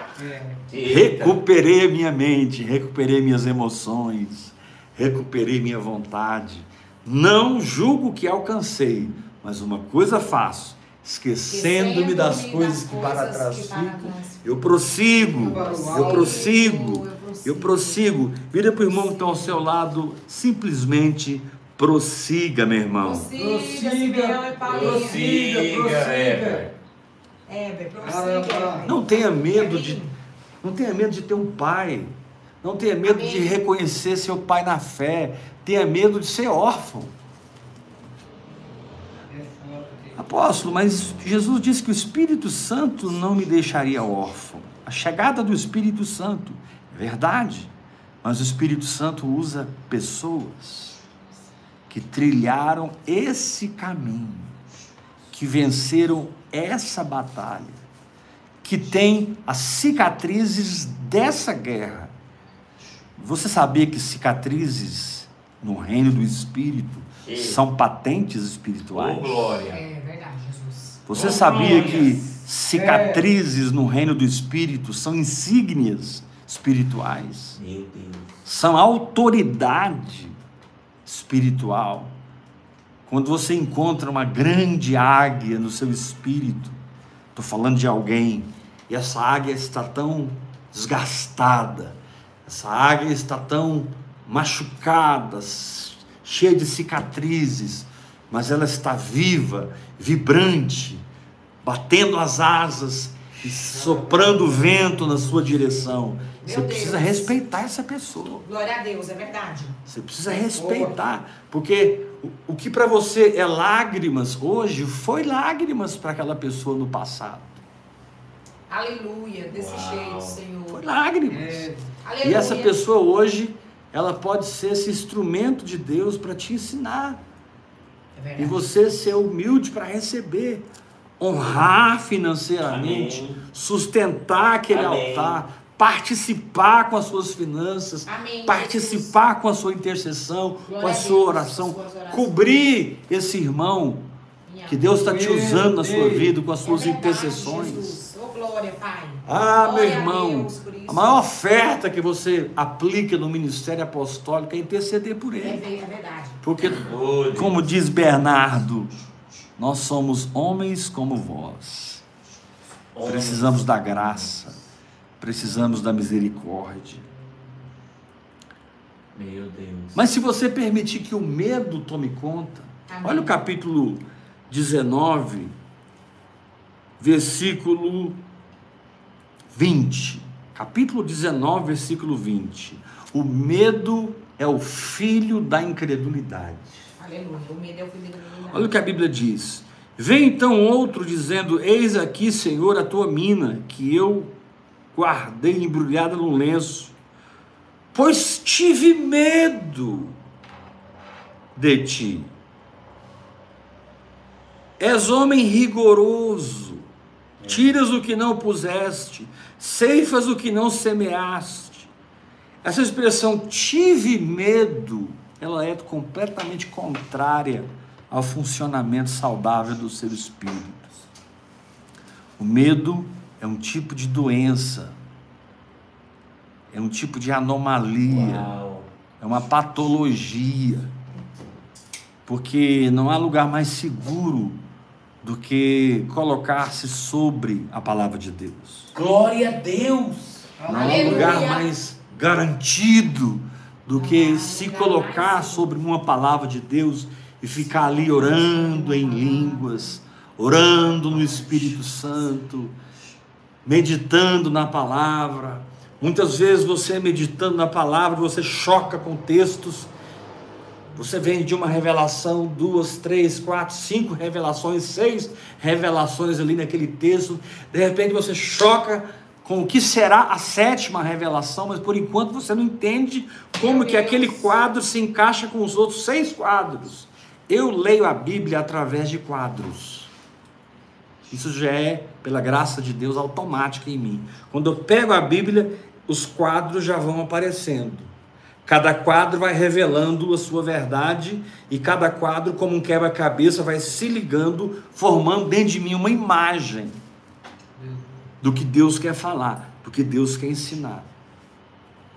É. Recuperei a minha mente, recuperei minhas emoções, recuperei minha vontade. Não julgo que alcancei, mas uma coisa faço, esquecendo-me das coisas que para trás ficam. Eu prossigo, eu prossigo, Eu prossigo. Vira para o irmão que está ao seu lado, simplesmente prossiga, meu irmão. Prossiga. Prossiga, Prossiga, prossiga. Heber. É, prossiga. Não tenha medo de, não tenha medo de ter um pai. Não tenha medo Amém. de reconhecer seu pai na fé. Tenha medo de ser órfão. Apóstolo, mas Jesus disse que o Espírito Santo não me deixaria órfão. A chegada do Espírito Santo, é verdade, mas o Espírito Santo usa pessoas que trilharam esse caminho, que venceram essa batalha, que têm as cicatrizes dessa guerra. Você sabia que cicatrizes no reino do Espírito são patentes espirituais? Oh, glória. É verdade, Jesus. Você Oh, sabia glórias. que cicatrizes no reino do Espírito são insígnias espirituais? Meu Deus. São autoridade espiritual. Quando você encontra uma grande águia no seu espírito, estou falando de alguém, e essa águia está tão desgastada, essa águia está tão machucada, cheia de cicatrizes, mas ela está viva, vibrante, batendo as asas e soprando vento na sua direção. Meu Você precisa Deus. respeitar essa pessoa. Glória a Deus, é verdade. Você precisa respeitar, porque o, o que para você é lágrimas hoje foi lágrimas para aquela pessoa no passado. Aleluia, desse Uau. jeito, Senhor. Foi lágrimas. É. E essa pessoa hoje, ela pode ser esse instrumento de Deus para te ensinar. É E você ser humilde para receber, honrar financeiramente, Amém. sustentar aquele Amém. altar, participar com as suas finanças, Amém, participar com a sua intercessão, Glória com a sua Deus, oração, cobrir esse irmão Minha que Deus está te usando na sua vida com as É suas verdade, intercessões. Jesus. Oh, glória, Pai. Ah, meu Glória a irmão, Deus isso. a maior oferta que você aplica no ministério apostólico é interceder por É, ele. é verdade. Porque, Oh, como diz Bernardo, nós somos homens como vós. Homens. Precisamos da graça, precisamos da misericórdia. Meu Deus. Mas se você permitir que o medo tome conta, Amém. olha o capítulo 19, versículo 20. Capítulo 19, versículo 20. O medo é o filho da incredulidade. Aleluia. O medo é o filho da Olha o que a Bíblia diz. Vem então outro dizendo: Eis aqui, Senhor, a tua mina, que eu guardei embrulhada num lenço, pois tive medo de ti. És homem rigoroso, tiras o que não puseste, ceifas o que não semeaste. Essa expressão tive medo, ela é completamente contrária ao funcionamento saudável do seu espírito. O medo é um tipo de doença, é um tipo de anomalia, Uau. é uma patologia, porque não há lugar mais seguro do que colocar-se sobre a palavra de Deus. Glória a Deus. Não há Aleluia. lugar mais garantido do que se colocar mais sobre uma palavra de Deus e ficar ali orando em línguas, orando no Espírito Santo, meditando na palavra. Muitas vezes você meditando na palavra, você choca com textos. Você vem de uma revelação, duas, três, quatro, cinco revelações, seis revelações ali naquele texto. De repente você choca com o que será a sétima revelação, mas por enquanto você não entende como que aquele quadro se encaixa com os outros seis quadros. Eu leio a Bíblia através de quadros. Isso já é, pela graça de Deus, automático em mim. Quando eu pego a Bíblia, os quadros já vão aparecendo. Cada quadro vai revelando a sua verdade, e cada quadro, como um quebra-cabeça, vai se ligando, formando dentro de mim uma imagem do que Deus quer falar, do que Deus quer ensinar.